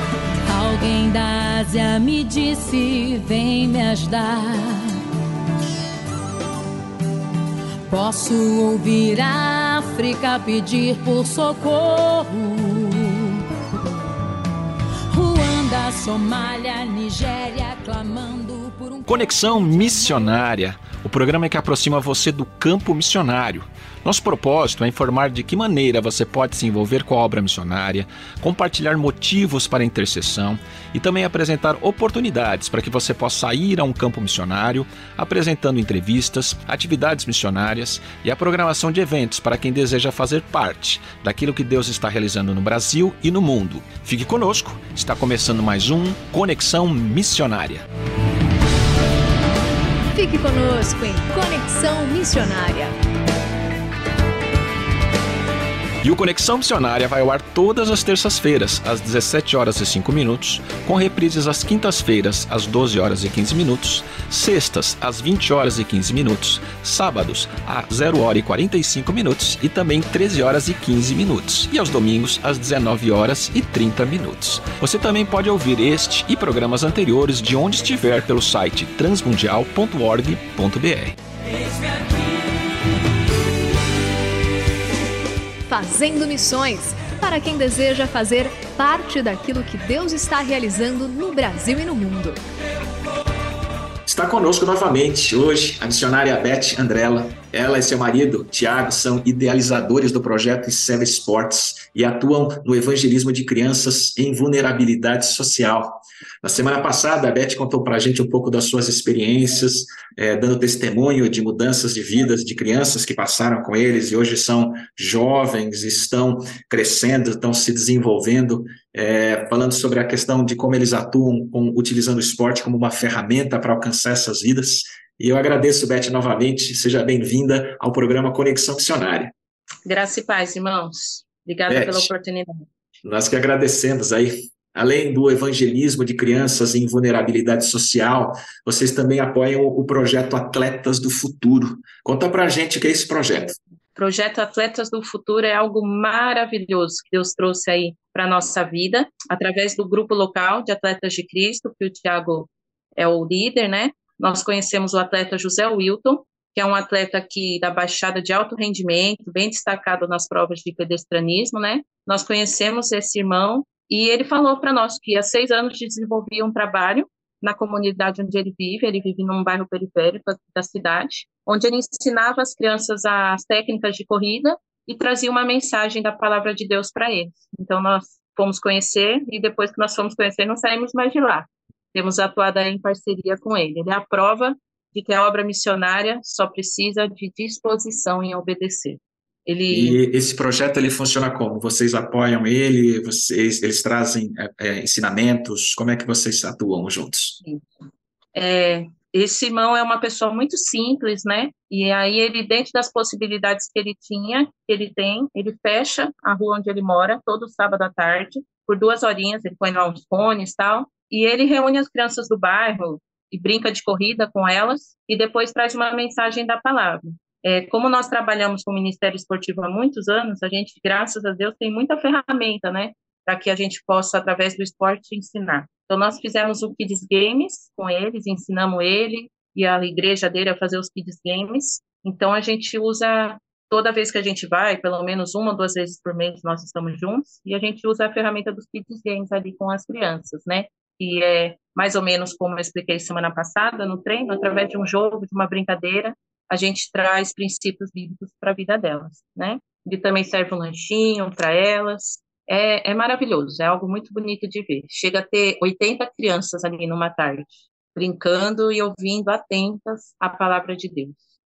Alguém da Ásia me disse: vem me ajudar. Posso ouvir a África pedir por socorro. Ruanda, Somália, Nigéria clamando. Conexão Missionária o programa que aproxima você do campo missionário. Nosso propósito é informar de que maneira você pode se envolver com a obra missionária, compartilhar motivos para intercessão e também apresentar oportunidades para que você possa ir a um campo missionário, apresentando entrevistas, atividades missionárias e a programação de eventos para quem deseja fazer parte daquilo que Deus está realizando no Brasil e no mundo. Fique conosco, está começando mais um Conexão Missionária. Fique conosco em Conexão Missionária. E o Conexão Missionária vai ao ar todas as terças-feiras, às 17 horas e 5 minutos, com reprises às quintas-feiras, às 12 horas e 15 minutos, sextas, às 20 horas e 15 minutos, sábados, às 0 hora e 45 minutos e também 13 horas e 15 minutos, e aos domingos, às 19 horas e 30 minutos. Você também pode ouvir este e programas anteriores de onde estiver pelo site transmundial.org.br. Fazendo Missões para quem deseja fazer parte daquilo que Deus está realizando no Brasil e no mundo. Está conosco novamente hoje a missionária Beth Andrella. Ela e seu marido, Tiago, são idealizadores do projeto Seven Sports e atuam no evangelismo de crianças em vulnerabilidade social. Na semana passada, a Beth contou para a gente um pouco das suas experiências, é, dando testemunho de mudanças de vidas de crianças que passaram com eles e hoje são jovens, estão crescendo, estão se desenvolvendo, é, falando sobre a questão de como eles atuam com, utilizando o esporte como uma ferramenta para alcançar essas vidas. E eu agradeço, Beth, novamente. Seja bem-vinda ao programa Conexão Missionária. Graça e paz, irmãos. Obrigada Beth, pela oportunidade. Nós que agradecemos aí Além do evangelismo de crianças em vulnerabilidade social, vocês também apoiam o projeto Atletas do Futuro. Conta pra gente o que é esse projeto. O projeto Atletas do Futuro é algo maravilhoso que Deus trouxe aí para a nossa vida, através do grupo local de Atletas de Cristo, que o Tiago é o líder, né? Nós conhecemos o atleta José Wilton, que é um atleta aqui da Baixada de alto rendimento, bem destacado nas provas de pedestranismo, né? Nós conhecemos esse irmão e ele falou para nós que há seis anos desenvolvia um trabalho na comunidade onde ele vive, ele vive num bairro periférico da cidade, onde ele ensinava as crianças as técnicas de corrida e trazia uma mensagem da palavra de Deus para eles. Então nós fomos conhecer e depois que nós fomos conhecer não saímos mais de lá. Temos atuado em parceria com ele. Ele é a prova de que a obra missionária só precisa de disposição em obedecer. Ele... E esse projeto ele funciona como? Vocês apoiam ele? Vocês eles trazem é, é, ensinamentos? Como é que vocês atuam juntos? É, esse irmão é uma pessoa muito simples, né? E aí ele dentro das possibilidades que ele tinha, que ele tem, ele fecha a rua onde ele mora todo sábado à tarde por duas horinhas. Ele põe lá uns fones tal e ele reúne as crianças do bairro e brinca de corrida com elas e depois traz uma mensagem da palavra. É, como nós trabalhamos com o Ministério Esportivo há muitos anos, a gente, graças a Deus, tem muita ferramenta, né, para que a gente possa, através do esporte, ensinar. Então, nós fizemos o Kids Games com eles, ensinamos ele e a igreja dele a fazer os Kids Games. Então, a gente usa, toda vez que a gente vai, pelo menos uma ou duas vezes por mês, nós estamos juntos, e a gente usa a ferramenta dos Kids Games ali com as crianças, né? E é mais ou menos como eu expliquei semana passada no treino, através de um jogo, de uma brincadeira, a gente traz princípios bíblicos para a vida delas, né? E também serve um lanchinho para elas. É, é maravilhoso, é algo muito bonito de ver. Chega a ter 80 crianças ali numa tarde, brincando e ouvindo atentas a palavra de Deus.